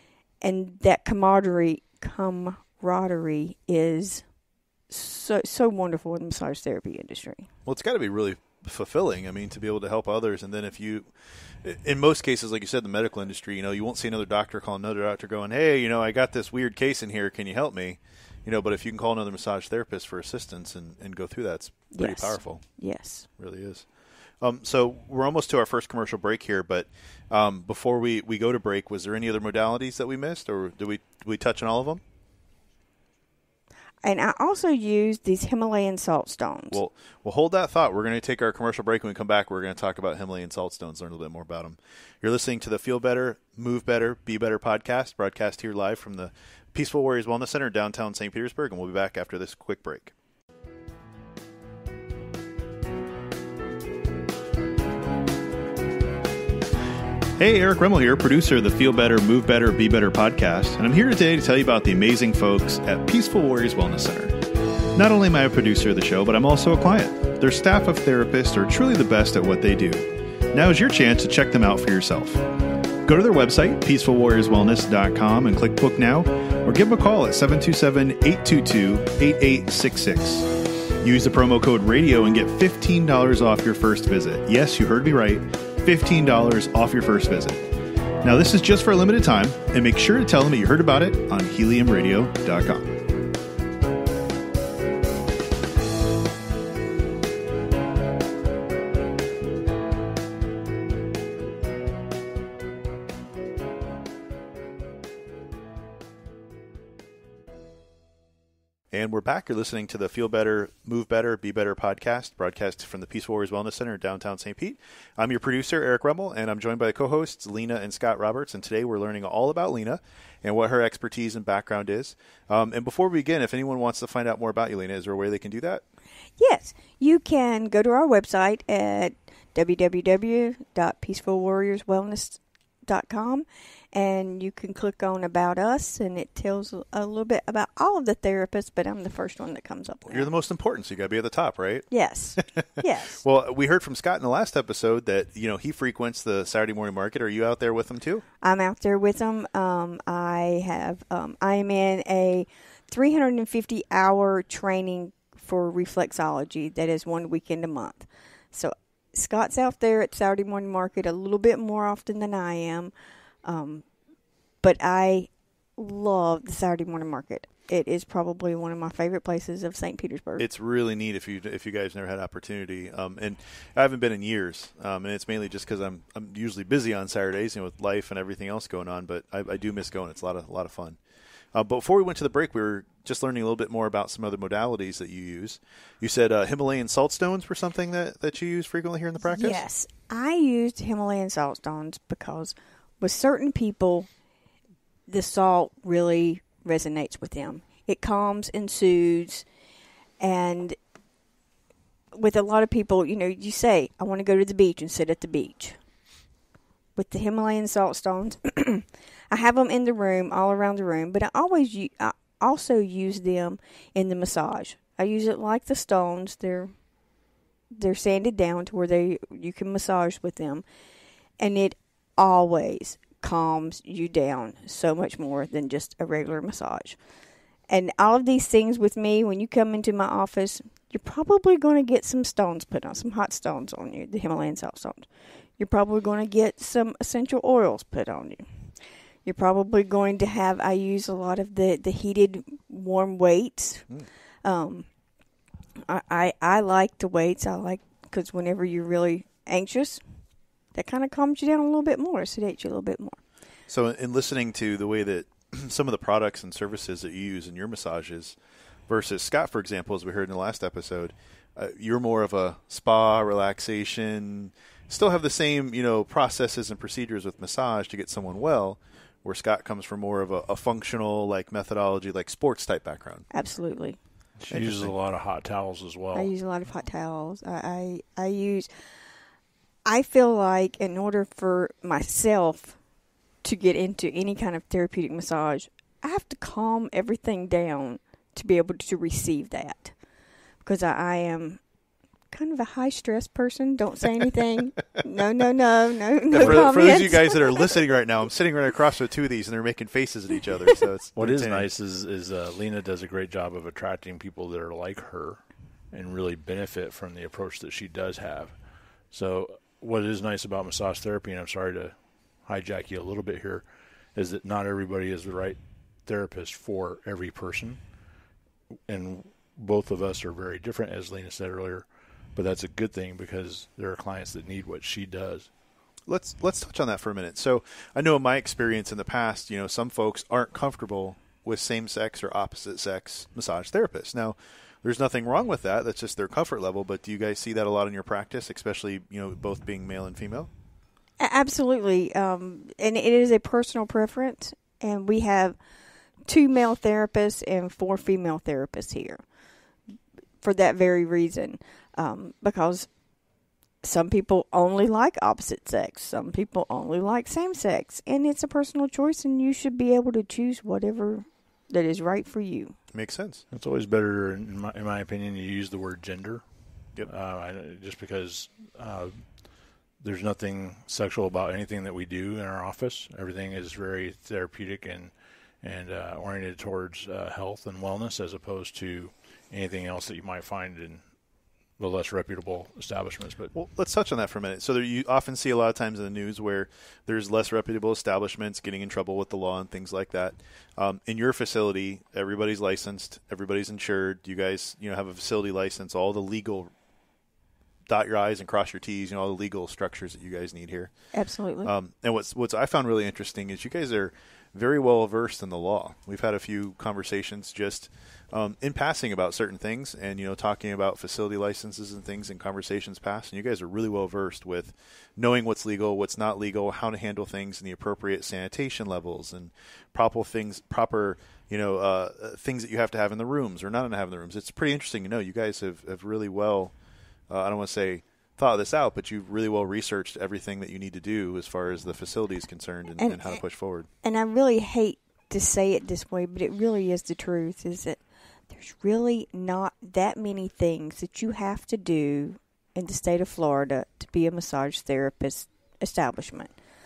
And that camaraderie camaraderie is so so wonderful in the massage therapy industry. Well, it's got to be really fulfilling. I mean, to be able to help others, and then if you, in most cases, like you said, the medical industry, you know, you won't see another doctor call another doctor going, "Hey, you know, I got this weird case in here. Can you help me?" You know, but if you can call another massage therapist for assistance and, and go through that, it's pretty Yes. powerful. Yes. really is. Um, so we're almost to our first commercial break here, but um, before we, we go to break, was there any other modalities that we missed, or did we did we touch on all of them? And I also use these Himalayan salt stones. Well, we'll hold that thought. We're going to take our commercial break. When we come back, we're going to talk about Himalayan salt stones, learn a little bit more about them. You're listening to the Feel Better, Move Better, Be Better podcast, broadcast here live from the Peaceful Warriors Wellness Center downtown St. Petersburg, and we'll be back after this quick break. Hey, Eric Remmel here, producer of the Feel Better, Move Better, Be Better podcast, and I'm here today to tell you about the amazing folks at Peaceful Warriors Wellness Center. Not only am I a producer of the show, but I'm also a client. Their staff of therapists are truly the best at what they do. Now is your chance to check them out for yourself. Go to their website, peacefulwarriorswellness.com, and click book now, or give them a call at 727 822 8866. Use the promo code RADIO and get $15 off your first visit. Yes, you heard me right $15 off your first visit. Now, this is just for a limited time, and make sure to tell them that you heard about it on heliumradio.com. back. You're listening to the Feel Better, Move Better, Be Better podcast, broadcast from the Peace Warriors Wellness Center in downtown St. Pete. I'm your producer, Eric Remmel, and I'm joined by the co hosts, Lena and Scott Roberts. And today we're learning all about Lena and what her expertise and background is. Um, and before we begin, if anyone wants to find out more about you, Lena, is there a way they can do that? Yes, you can go to our website at www.peacefulwarriorswellness.com and you can click on About Us, and it tells a little bit about all of the therapists, but I'm the first one that comes up. You're the most important, so you got to be at the top, right? Yes. yes. Well, we heard from Scott in the last episode that you know he frequents the Saturday morning market. Are you out there with him too? I'm out there with them. Um, I have. Um, I'm in a 350 hour training for reflexology that is one weekend a month. So Scott's out there at Saturday morning market a little bit more often than I am. Um, but I love the Saturday morning market. It is probably one of my favorite places of St. Petersburg. It's really neat if you if you guys never had opportunity. Um, and I haven't been in years, um, and it's mainly just because I'm I'm usually busy on Saturdays, you know, with life and everything else going on. But I, I do miss going. It's a lot of a lot of fun. Uh, before we went to the break, we were just learning a little bit more about some other modalities that you use. You said uh, Himalayan salt stones were something that, that you use frequently here in the practice? Yes. I used Himalayan salt stones because with certain people, the salt really resonates with them. It calms and soothes. And with a lot of people, you know, you say, I want to go to the beach and sit at the beach. With the Himalayan salt stones, I have them in the room, all around the room, but I always I also use them in the massage. I use it like the stones. They're they're sanded down to where they you can massage with them, and it always calms you down so much more than just a regular massage. And all of these things with me, when you come into my office, you're probably going to get some stones put on, some hot stones on you, the Himalayan salt stones. You're probably going to get some essential oils put on you. You're probably going to have, I use a lot of the, the heated warm weights. Um, I, I, I like the weights. I like, because whenever you're really anxious, that kind of calms you down a little bit more, sedates you a little bit more. So, in listening to the way that some of the products and services that you use in your massages versus Scott, for example, as we heard in the last episode, uh, you're more of a spa relaxation, still have the same you know processes and procedures with massage to get someone well. Where Scott comes from more of a, a functional like methodology, like sports type background. Absolutely. She uses a lot of hot towels as well. I use a lot of hot towels. I, I I use. I feel like in order for myself to get into any kind of therapeutic massage, I have to calm everything down to be able to receive that, because I, I am kind of a high stress person. Don't say anything. no, no, no, no, no for, comments. for those of you guys that are listening right now, I'm sitting right across from two of these, and they're making faces at each other. So it's What is nice is is uh, Lena does a great job of attracting people that are like her and really benefit from the approach that she does have. So what is nice about massage therapy, and I'm sorry to hijack you a little bit here, is that not everybody is the right therapist for every person, and both of us are very different, as Lena said earlier. But that's a good thing because there are clients that need what she does. Let's let's touch on that for a minute. So I know in my experience in the past, you know, some folks aren't comfortable with same sex or opposite sex massage therapists. Now, there's nothing wrong with that. That's just their comfort level. But do you guys see that a lot in your practice, especially you know both being male and female? Absolutely. Um, and it is a personal preference. And we have two male therapists and four female therapists here for that very reason. Um, because some people only like opposite sex, some people only like same sex. And it's a personal choice, and you should be able to choose whatever that is right for you. Makes sense. It's always better, in my, in my opinion, to use the word gender. Yep. Uh, I, just because uh, there's nothing sexual about anything that we do in our office. Everything is very therapeutic and and uh, oriented towards uh, health and wellness, as opposed to anything else that you might find in the less reputable establishments. But Well, let's touch on that for a minute. So there, you often see a lot of times in the news where there's less reputable establishments getting in trouble with the law and things like that. Um, in your facility, everybody's licensed, everybody's insured. You guys, you know, have a facility license. All the legal dot your i's and cross your t's. You know, all the legal structures that you guys need here. Absolutely. Um, and what's what's I found really interesting is you guys are very well versed in the law. We've had a few conversations just um, in passing about certain things, and you know, talking about facility licenses and things in conversations past. And you guys are really well versed with knowing what's legal, what's not legal, how to handle things, and the appropriate sanitation levels, and proper things, proper you know uh, things that you have to have in the rooms or not to have in the rooms. It's pretty interesting to know. You guys have have really well. Uh, I don't want to say thought this out, but you've really well researched everything that you need to do as far as the facility is concerned and, and, And- how to push forward. and I really hate to say it this way, but it really is the truth is that there's really not that many things that you have to do in the state of Florida to be a massage therapist establishment.